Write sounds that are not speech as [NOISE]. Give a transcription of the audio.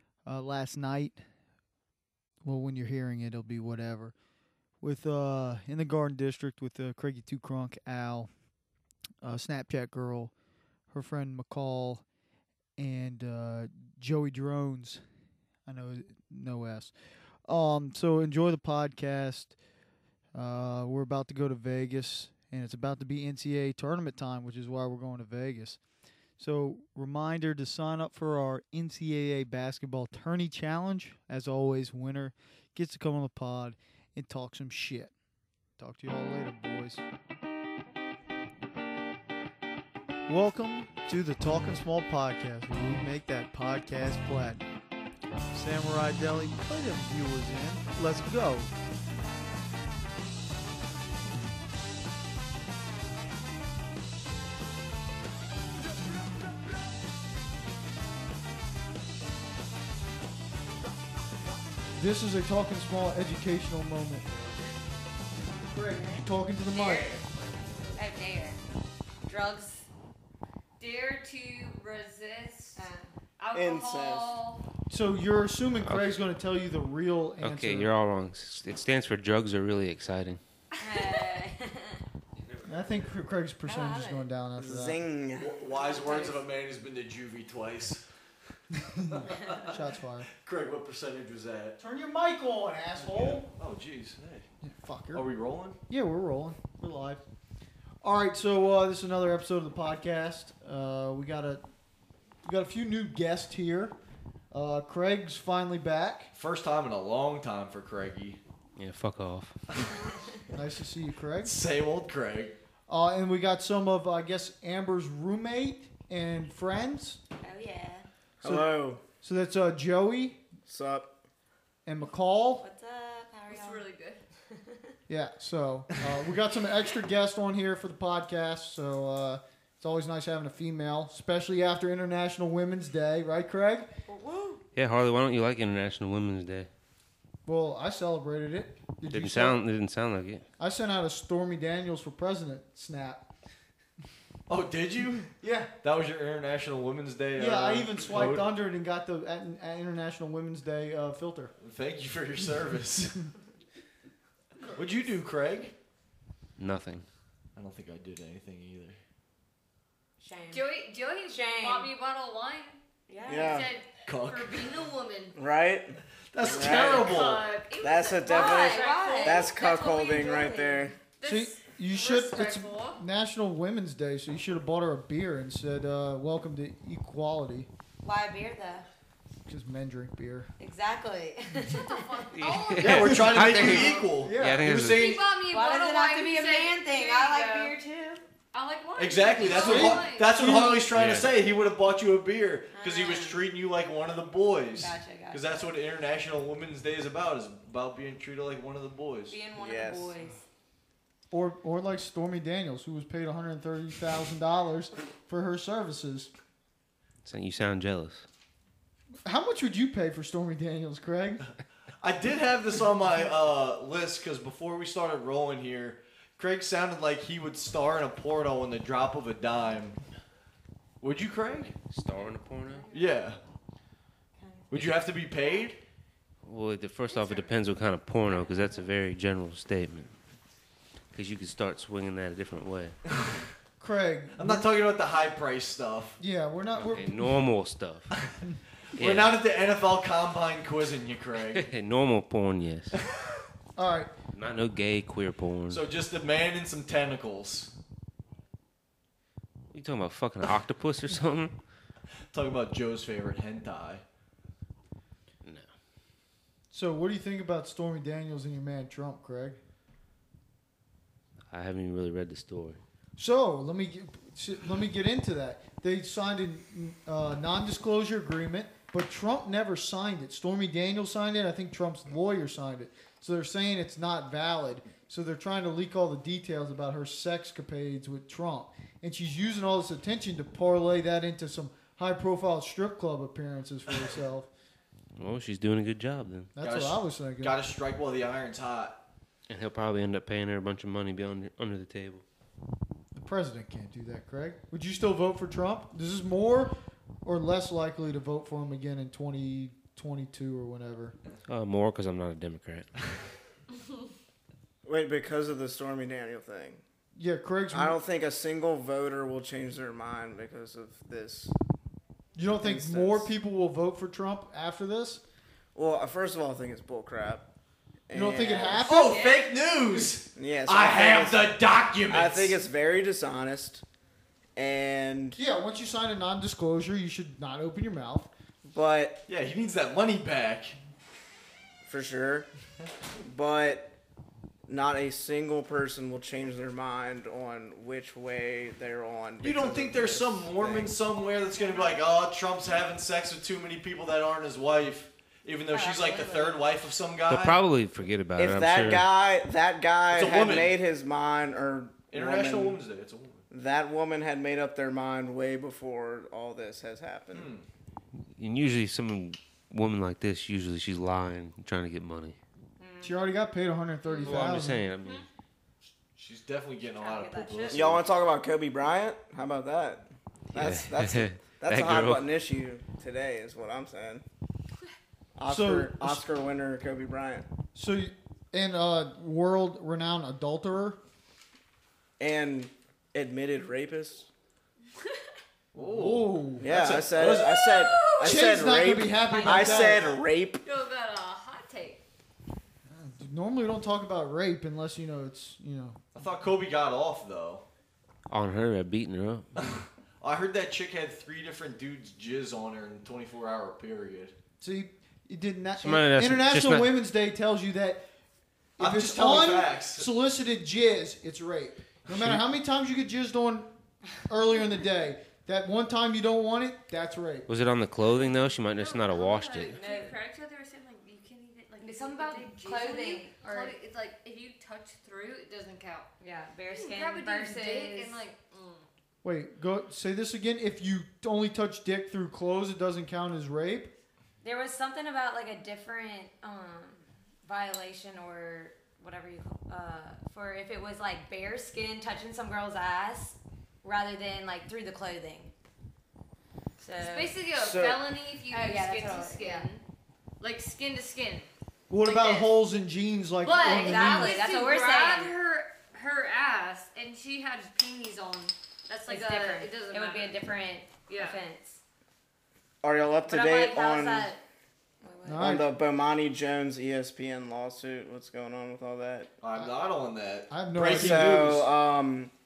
uh, last night. Well, when you're hearing it, it'll be whatever. With uh, in the Garden District with uh, Craigie Two Crunk Al, uh, Snapchat Girl, her friend McCall, and uh, Joey Drones. I know no S. Um, so enjoy the podcast. Uh, we're about to go to Vegas, and it's about to be NCAA tournament time, which is why we're going to Vegas. So, reminder to sign up for our NCAA basketball tourney challenge. As always, winner gets to come on the pod and talk some shit. Talk to you all later, boys. Welcome to the Talking Small podcast, where we make that podcast platinum. Samurai Deli, play them viewers in. Let's go. This is a Talking Small educational moment. Greg, you talking to the mic. I dare. Drugs. Dare to resist. alcohol. So you're assuming Craig's going to tell you the real answer. Okay, you're all wrong. S- It stands for drugs are really exciting. Uh, [LAUGHS] I think Craig's percentage is it. going down after that. Zing. Wise words of a man who's been to juvie twice. Shots fired. Craig, what percentage was that? Turn your mic on, Oh, jeez. Hey. Fucker. Oh, Are we rolling? Yeah, we're rolling. We're live. All right, so uh, this is another episode of the podcast. Uh, we got a we got a few new guests here. Uh, Craig's finally back. First time in a long time for Craigie. Yeah, fuck off. Nice to see you, Craig. Same old Craig. Uh, and we got some of I guess Amber's roommate and friends. oh yeah. So- Hello. So that's uh, Joey Sup? and McCall. What's up? How are y'all? really good. Yeah, so uh, we got some extra guests on here for the podcast. So uh, it's always nice having a female, especially after International Women's Day, right, Craig? Yeah, Harley, why don't you like International Women's Day? Well, I celebrated it. Did Didn't you sound didn't sound like it. I sent out a Stormy Daniels for president snap. Oh, did you? Yeah, That was your International Women's Day. yeah. uh, I even swiped vote? under it and got the at, at International Women's Day uh, filter. Thank you for [LAUGHS] your service. What'd you do, Craig? Nothing. I don't think I did anything either. Shame. Joey, Joey Shame. bought me a bottle of wine. yeah. Yeah. He said, Cuck. for being a woman. Right? That's Right. terrible. Fuck. It was That's a why? definition- Why? That's what we cuckolding do. right there. See, This- you should. It's respectful. National Women's Day, so you should have bought her a beer and said, uh, "Welcome to equality," Why a beer though? because men drink beer. [LAUGHS] Exactly. [LAUGHS] [LAUGHS] Oh, Yeah, we're trying I to make think- you equal. Yeah, I think He was it's- he saying bought me a Why bottle does of it wine. have to be He a said, man thing? "Here I you like go. beer too. I like wine. Exactly. That's what Really? Har- that's what Harley's trying Yeah. to say. He would have bought you a beer because he was Uh. Ah. treating you like one of the boys. Gotcha, gotcha. Because that's what International Women's Day is about. Is about being treated like one of the boys. Being one Yes. of the boys. Or, or like Stormy Daniels, who was paid one hundred thirty thousand dollars for her services. So you sound jealous. How much would you pay for Stormy Daniels, Craig? I did have this on my uh, list because before we started rolling here, Craig sounded like he would star in a porno on the drop of a dime. Would you, Craig? Star in a porno? Yeah. Would you have to be paid? Well, it, first off, it depends what kind of porno, because that's a very general statement. Because you could start swinging that a different way. Craig. I'm not talking about the high price stuff. Yeah, we're not. We're, Okay, normal stuff. [LAUGHS] We're not at the NFL Combine quizzing you, Craig. [LAUGHS] normal porn, yes. all right. Not no gay queer porn. so just a man in some tentacles. you talking about fucking octopus or something? Talking about Joe's favorite hentai. No. So, what do you think about Stormy Daniels and your man Trump, Craig? I haven't even really read the story. So let me get, s- let me get into that. They signed a uh, non-disclosure agreement, but Trump never signed it. Stormy Daniels signed it. I think Trump's lawyer signed it. So they're saying it's not valid. So they're trying to leak all the details about her sexcapades with Trump, and she's using all this attention to parlay that into some high-profile strip club appearances for herself. Well, she's doing a good job then. That's Gotta what sh- I was thinking. Gotta strike while the iron's hot. And he'll probably end up paying her a bunch of money beyond under the table. president can't do that, Craig. Would you still vote for Trump? This is more or less likely to vote for him again in 2022 or whenever. Uh, more because I'm not a Democrat. Wait, because of the Stormy Daniel thing. Yeah, Craig's. I don't think a single voter will change their mind because of this. you don't think Makes more sense. people will vote for Trump after this? Well, uh, first of all, I think it's bullcrap. You don't think it And- happened? Oh, fake news! Yes, I think have it's- the documents. I think it's very dishonest, and Yeah, once you sign a non-disclosure, you should not open your mouth. but yeah, he needs that money back. for sure, but not a single person will change their mind on which way they're on. You don't because think of there's this some Mormon thing. somewhere that's gonna be like, oh, Trump's having sex with too many people that aren't his wife, even though Oh, she's like the absolutely. third wife of some guy. They'll probably forget about it. If I'm that sure. guy, that guy It's a had woman. made his mind, or International woman- Women's Day. It's a woman. that woman had made up their mind way before all this has happened. Hmm. and usually some woman like this, usually she's lying, trying to get money. She already got paid 130,000. Well, I'm just saying. I mean, She's definitely getting a lot of Get that shit. publicity. Y'all want to talk about Kobe Bryant? How about that? [LAUGHS] That's Yeah. that's that's That a hot girl. button issue today, is what I'm saying. So- Oscar Oscar winner Kobe Bryant So, you- and uh, world-renowned adulterer. and admitted rapist. Oh, Yeah, That's a- I said those- I said I Shane's said not rape. gonna be happy about I that. said rape. Yo, got a hot take. Normally, we don't talk about rape unless you know it's you know. I thought Kobe got off though. on her, at beating her up. I heard that chick had three different dudes jizz on her in a 24 hour period. See, it did not. Somebody that's just International not- Women's Day tells you that if I'm just it's telling on facts. solicited jizz, it's rape. No matter how many times you get jizzed on earlier in the day, that one time you don't want it, that's rape. Was it on the clothing though? She might just not have washed it. Like, no. Craig said they were saying like you can't even like It's if something they about did jizz clothing on you, or- clothing, it's like if you touch through, it doesn't count. Yeah, You bare can skin grab a dude's versus. dick and like. Mm. Wait, go say this again. If you only touch dick through clothes, it doesn't count as rape. There was something about like a different um, violation or whatever you uh, for if it was like bare skin touching some girl's ass rather than like through the clothing. So It's basically a So- felony if you Oh, do yeah, that's skin to what- skin. yeah. Like skin to skin. What Like about this. holes in jeans? Like But on the exactly, knees? that's to what we're grab saying. her her ass and she had panties on. That's like it's a, different. it doesn't would be a matter. different Yeah. offense. Are y'all up to But I'm date like, how is on that? No, on the Bomani Jones E ESPN lawsuit? What's going on with all that? I'm not on that. I have no Breaking So, news. um,